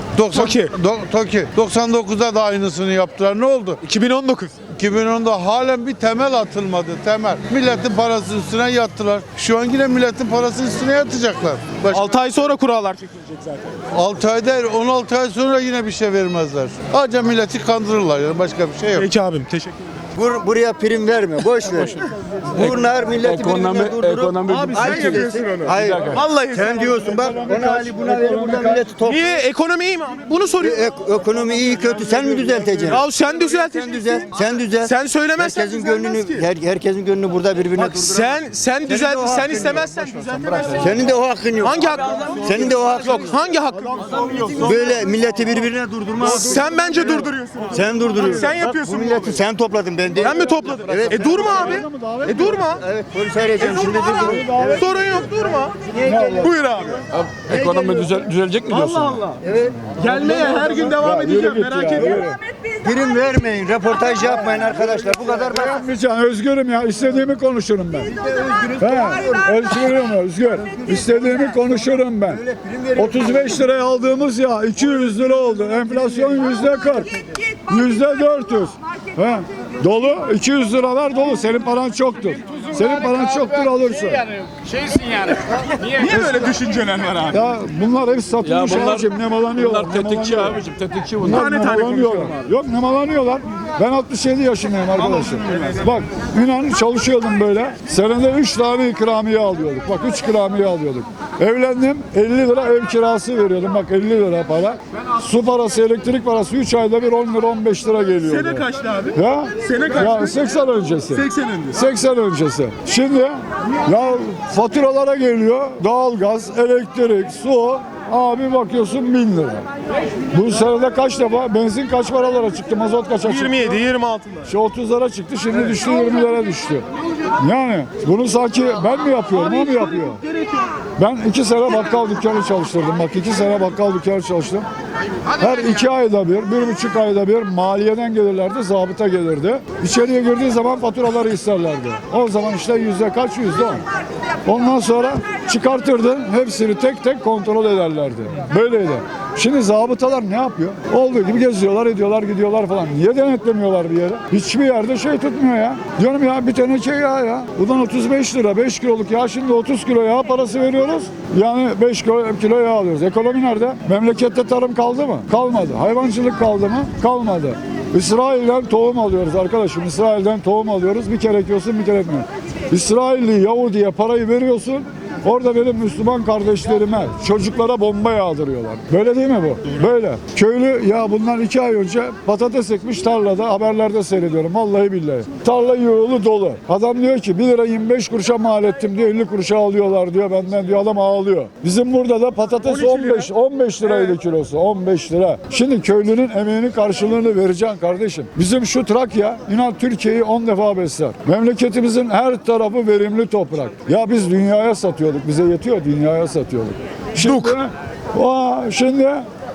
90, Toki. Do- Toki. 99'da da aynısını yaptılar. Ne oldu? 2019. 2010'da halen bir temel atılmadı temel. Milletin parasının üstüne yattılar. Şu an yine milletin parasının üstüne yatacaklar. Baş- 6 ay sonra kurallar çekilecek zaten. 6 ay değil 16 ay sonra yine bir şey vermezler. Ancak milleti kandırırlar yani başka bir şey yok. Peki abim teşekkür ederim. Bur- buraya prim verme, boş ver. Bunlar milleti Ekonomi, birbirine durdurup... ekonomi Abi sen Hayır, yapıyorsun onu. Hayır. Vallahi Sen diyorsun bak, ona Ali buna verir, burada milleti top. Niye? Ekonomi iyi mi abi? Bunu soruyorum. Ek- ekonomi iyi kötü, sen mi düzelteceksin? Ya sen düzelt. Sen düzel, sen düzel. Sen söylemezsen herkesin gönlünü, her, herkesin gönlünü burada birbirine Bak sen sen düzelt sen istemezsen düzeltemezsin. Senin de o hakkın yok. Hangi hak? Senin de o hakkın Yok hangi hak? Böyle milleti birbirine durdurma. Sen bence durduruyorsun. Sen durduruyorsun. Sen yapıyorsun bu milleti sen topladın ben değil. Sen mi topladın? Evet. E durma abi. E durma. Evet, polis arayacağım şimdi durdur. Sorun yok durma. Buyur abi. Ekonomi düzel, düzelecek mi diyorsun? Gelmeye her gün devam edeceğim merak etme. Prim vermeyin, röportaj yapmayın arkadaşlar. Bu kadar basit. Yapmayacağım, özgürüm ya. İstediğimi konuşurum ben. He, özgürüm, özgür. İstediğimi konuşurum ben. 35 liraya aldığımız ya 200 lira oldu. Enflasyon yüzde 40. Yüzde 400. He, dolu 200 lira var dolu. Senin paran çoktur. Senin paran çoktur alırsın. Niye böyle düşüncelen var abi? Ya bunlar hep Ya satılmış bunlar, abicim. Nemalanıyorlar. bunlar tetikçi nemalanıyorlar. abicim, tetikçi bunlar. Bunlar nemalanıyorlar. Yok nemalanıyorlar. Ben 67 yaşındayım arkadaşım. Bak inan çalışıyordum böyle. Senede 3 tane ikramiye alıyorduk. Bak 3 ikramiye alıyorduk. Evlendim 50 lira ev kirası veriyordum. Bak 50 lira para. Su parası, elektrik parası 3 ayda bir 10 lira 15 lira geliyordu. Sene kaçtı abi? Ya, Sene kaçtı? ya 80 öncesi. 80 önce. 80 öncesi. Şimdi ya faturalara geliyor doğalgaz, elektrik, su. Abi bakıyorsun 1000 lira. Bu senede kaç defa benzin kaç paralara çıktı, mazot kaça çıktı? 27 26'da. Şu 30 lira çıktı, şimdi düştü 20 lira düştü. Yani bunu sanki ben mi yapıyorum, o mu yapıyor? Ben iki sene bakkal dükkanı çalıştırdım. Bak iki sene bakkal dükkanı çalıştım. Her iki ayda bir, bir buçuk ayda bir maliyeden gelirlerdi, zabıta gelirdi. İçeriye girdiği zaman faturaları isterlerdi. O zaman işte yüzde kaç? Yüzde on. Ondan sonra çıkartırdı, hepsini tek tek kontrol ederlerdi. Böyleydi. Şimdi zabıtalar ne yapıyor? Olduğu gibi geziyorlar, ediyorlar, gidiyorlar falan. Niye denetlemiyorlar bir yere? Hiçbir yerde şey tutmuyor ya. Diyorum ya bir teneke yağ ya. Buradan 35 lira, 5 kiloluk yağ şimdi 30 kilo yağ parası veriyoruz. Yani 5 kilo, kilo yağ alıyoruz. Ekonomi nerede? Memlekette tarım kaldı mı? Kalmadı. Hayvancılık kaldı mı? Kalmadı. İsrail'den tohum alıyoruz arkadaşım. İsrail'den tohum alıyoruz. Bir kere ekiyorsun bir kere etmiyor. İsrailli Yahudi'ye parayı veriyorsun. Orada benim Müslüman kardeşlerime, çocuklara bomba yağdırıyorlar. Böyle değil mi bu? Böyle. Köylü ya bundan iki ay önce patates ekmiş tarlada haberlerde seyrediyorum. Vallahi billahi. Tarla yığılı dolu. Adam diyor ki 1 lira 25 kuruşa mal ettim diyor 50 kuruşa alıyorlar diyor benden diyor adam ağlıyor. Bizim burada da patates 15 15 liraydı kilosu 15 lira. Şimdi köylünün emeğinin karşılığını vereceksin kardeşim. Bizim şu Trakya inan Türkiye'yi 10 defa besler. Memleketimizin her tarafı verimli toprak. Ya biz dünyaya satıyorduk. Bize yetiyor dünyaya satıyorduk. Şimdi, Aa, şimdi